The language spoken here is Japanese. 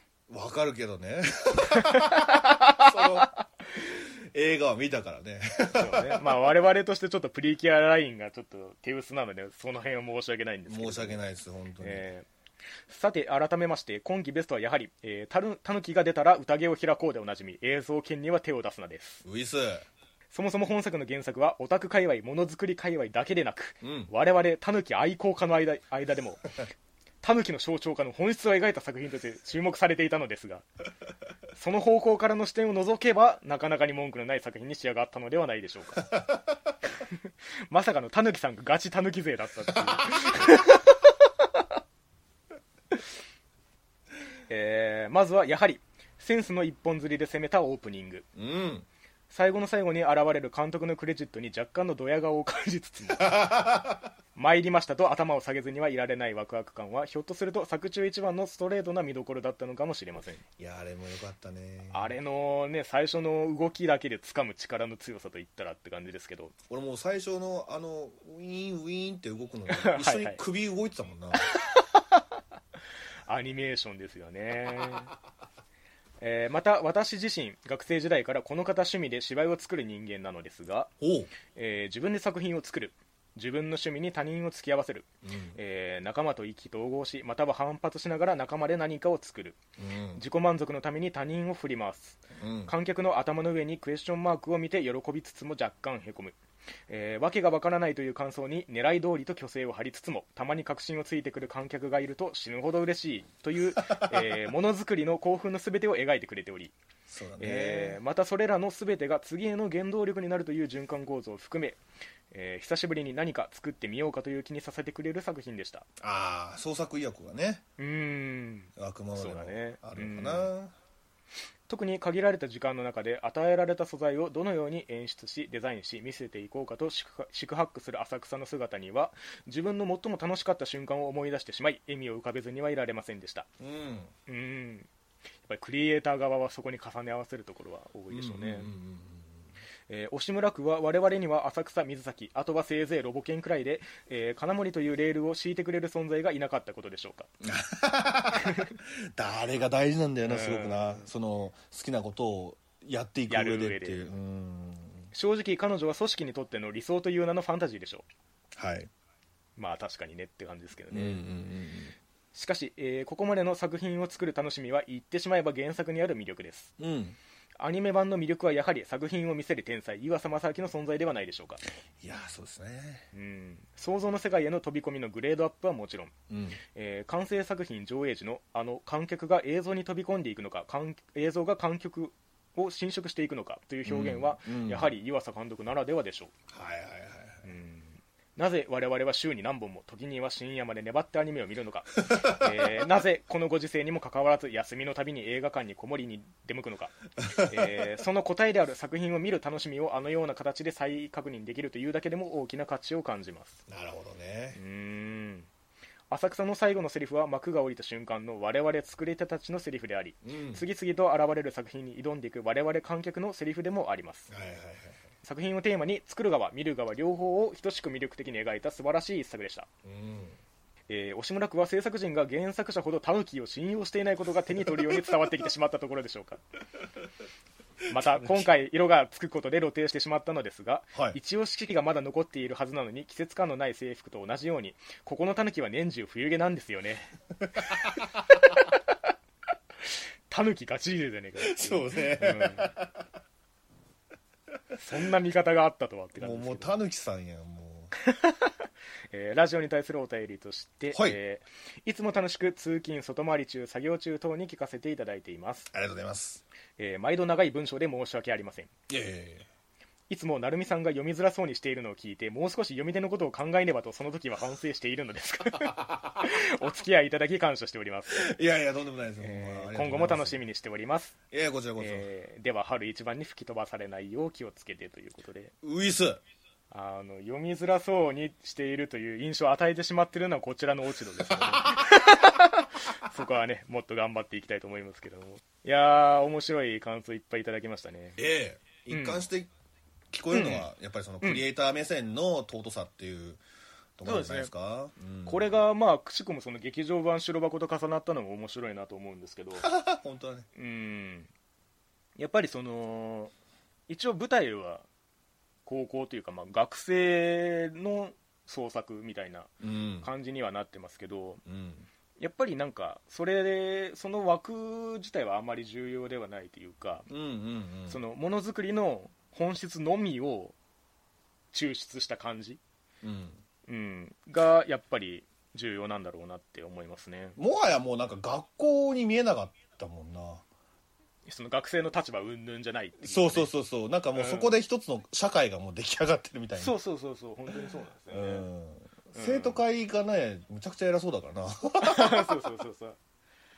わかるけど ねその映画を見たからねそうねまあ我々としてちょっとプリキュアラインがちょっと手薄なのでその辺は申し訳ないんですけど申し訳ないです本当に、えーさて改めまして今季ベストはやはり、えーたぬたぬきが出たら宴を開こうでおなじみ映像権には手を出すなですウィスそもそも本作の原作はオタク界隈ものづくり界隈だけでなく、うん我々タヌキ愛好家の間間でも タヌキの象徴化の本質を描いた作品として注目されていたのですがその方向からの視点を除けばなかなかに文句のない作品に仕上がったのではないでしょうか まさかのタヌキさんがガチタヌキ勢だったっていう えーまずはやはりセンスの一本釣りで攻めたオープニングうん最後の最後に現れる監督のクレジットに若干のドヤ顔を感じつつも参りましたと頭を下げずにはいられないワクワク感はひょっとすると作中一番のストレートな見どころだったのかもしれませんいやあれもよかったねあれのね最初の動きだけで掴む力の強さといったらって感じですけど俺もう最初のあのウィーンウィーンって動 くのはい一緒に首動いてたもんなアニメーションですよねえーまた私自身学生時代からこの方趣味で芝居を作る人間なのですが、おう、えー自分で作品を作る自分の趣味に他人を付き合わせるうんえー仲間と意気投合しまたは反発しながら仲間で何かを作るうん自己満足のために他人を振り回すうん、観客の頭の上にクエスチョンマークを見て喜びつつも若干へこむ、えー、訳がわからないという感想に狙い通りと虚勢を張りつつもたまに確信をついてくる観客がいると死ぬほど嬉しいという、えーものづくりの興奮のすべてを描いてくれており、そうだね、えーまたそれらのすべてが次への原動力になるという循環構造を含め、えー久しぶりに何か作ってみようかという気にさせてくれる作品でしたああ創作意欲がねうーん悪魔でもそうだねあるのかな、特に限られた時間の中で与えられた素材をどのように演出しデザインし見せていこうかと四苦四苦八苦する浅草の姿には自分の最も楽しかった瞬間を思い出してしまい笑みを浮かべずにはいられませんでしたううーんんやっぱりクリエイター側はそこに重ね合わせるところは多いでしょうね、んんんんえー、押村区は我々には浅草水崎あとはせいぜいロボ犬くらいで、えー金森というレールを敷いてくれる存在がいなかったことでしょうか誰が大事なんだようなんすごくな、その好きなことをやっていくや上でってる上でいう、うん、正直彼女は組織にとっての理想という名のファンタジーでしょはい、うまあ確かにねって感じですけどうんね、うんしかし、えーここまでの作品を作る楽しみは言ってしまえば原作にある魅力ですうんうん、アニメ版の魅力はやはり作品を見せる天才岩佐正明の存在ではないでしょうかいやそうですね、うん想像の世界への飛び込みのグレードアップはもちろん、うん、えー完成作品上映時のあの観客が映像に飛び込んでいくのか観映像が観客を侵食していくのかという表現は、うんうんやはり岩佐監督ならではでしょうはいはいはいなぜ我々は週に何本も時には深夜まで粘ってアニメを見るの か、えーなぜこのご時世にもかかわらず休みのたびに映画館にこもりに出向くのか、えーその答えである作品を見る楽しみをあのような形で再確認できるというだけでも大きな価値を感じますなるほどうねーん浅草の最後のセリフは幕が降りた瞬間の我々作り手たちのセリフでありうん次々と現れる作品に挑んでいく我々観客のセリフでもありますはいはいはい作品をテーマに作る側見る側両方を等しく魅力的に描いた素晴らしい一作でした、うんえー、押村区は制作陣が原作者ほどタヌキを信用していないことが手に取るように伝わってきてしまったところでしょうか また今回色がつくことで露呈してしまったのですが、はい一応四季がまだ残っているはずなのに季節感のない制服と同じようにここのタヌキは年中冬毛なんですよね タヌキガチ勢じゃねえかよそうね、うんそんな見方があったとはって感もじでうすもうけどたぬきさんやんもえーラジオに対するお便りとして、はいえーいつも楽しく通勤外回り中作業中等に聞かせていただいています、うありがとうございますえー毎度長い文章で申し訳ありませんいやいやいやいつも成美さんが読みづらそうにしているのを聞いてもう少し読み手のことを考えねばとその時は反省しているのですが お付き合いいただき感謝しております、いやいやとんでもないですよ、えーほんま今後も楽しみみにしております、いやいやこちらこそ、えーでは春一番に吹き飛ばされないよう気をつけてということでウイスあの読みづらそうにしているという印象を与えてしまっているのはこちらの落ち度 ですのでそこはねもっと頑張っていきたいと思いますけどもいやー面白い感想いっぱいいただきましたねええうん一貫して聞こえるのは、やっぱりそのクリエイター目線の尊さっていうところじゃないですかうんこれがまあくしくもその劇場版白箱と重なったのも面白いなと思うんですけど本当はねうんやっぱりその一応舞台は高校というかまあ学生の創作みたいなうん感じにはなってますけどうんやっぱりなんかそれでその枠自体はあまり重要ではないというかうんうんうんそのものづくりの本質のみを抽出した感じ、うんうん、がやっぱり重要なんだろうなって思いますねもはやもうなんか学校に見えなかったもんなその学生の立場云々じゃないっていねそうそうそうそうなんかもうそこで一つの社会がもう出来上がってるみたいなそうそうそうそう本当にそうなんですようね、ん生徒会がねむちゃくちゃ偉そうだから なそうそうそうそう